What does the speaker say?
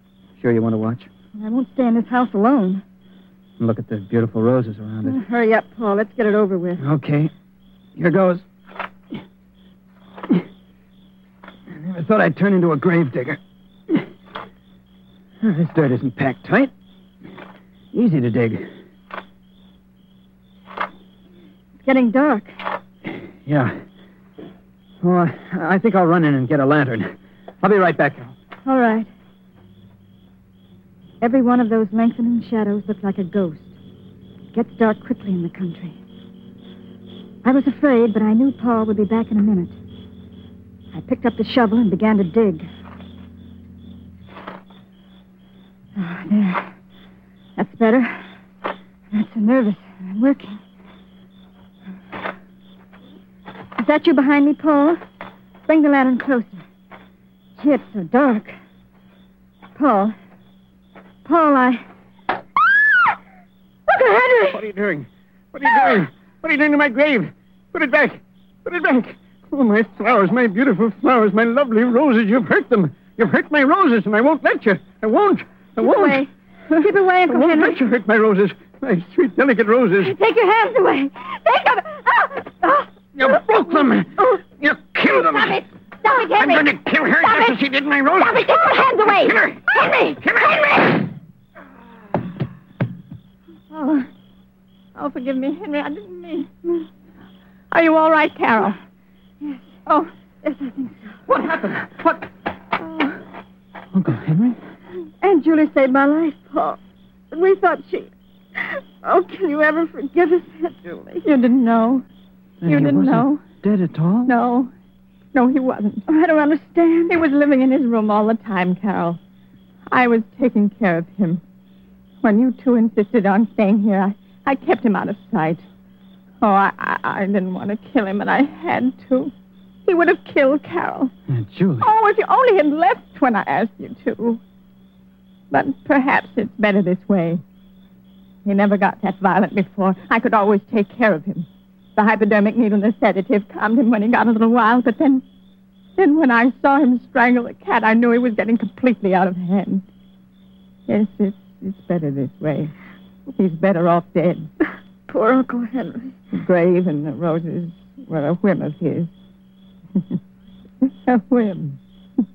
Sure you want to watch? I won't stay in this house alone. And look at the beautiful roses around Oh, it. hurry up, Paul. Let's get it over with. Okay. Here goes. I never thought I'd turn into a grave digger. This dirt isn't packed tight. Easy to dig. It's getting dark. Yeah. Oh, I- think I'll run in and get a lantern. I'll be right back, All right. Every one of those lengthening shadows looked like a ghost. It gets dark quickly in the country. I was afraid, but I knew Paul would be back in a minute. I picked up the shovel and began to dig. Ah, there. That's better. Not so nervous. I'm working. Is that you behind me, Paul? Bring the lantern closer. Gee, it's so dark. Paul. Paul, I. Ah! Look at Henry! What are you doing? What are you doing? What are you doing to my grave? Put it back. Put it back. Oh, my flowers, my beautiful flowers, my lovely roses. You've hurt them. You've hurt my roses, and I won't let you. I won't. I Keep won't. away. Keep away, I Uncle won't Henry. let you hurt my roses. My sweet, delicate roses. Take your hands away. Take them. Ah! You broke them. You killed them. Stop it. Stop it, Henry. I'm going to kill her Stop just it. as she did my rose. Stop it. Get your hands away. Kill her. Henry. Kill her. Henry. Oh. oh, forgive me, Henry. I didn't mean. Are you all right, Carol? Yes. Oh, yes, I think so. What happened? What? Oh. Uncle Henry? Aunt Julie saved my life, Paul. We thought she. Oh, can you ever forgive us, Aunt Julie? You didn't know. And You didn't know? Dead at all? No. No, he wasn't. I don't understand. He was living in his room all the time, Carol. I was taking care of him. When you two insisted on staying here, I, I kept him out of sight. Oh, I, I, I didn't want to kill him, but I had to. He would have killed Carol. Julie. Oh, if you only had left when I asked you to. But perhaps it's better this way. He never got that violent before. I could always take care of him. The hypodermic needle and the sedative calmed him when he got a little wild, but then then when I saw him strangle the cat, I knew he was getting completely out of hand. Yes, it's it's better this way. He's better off dead. Poor Uncle Henry. The grave and the roses were a whim of his. a whim.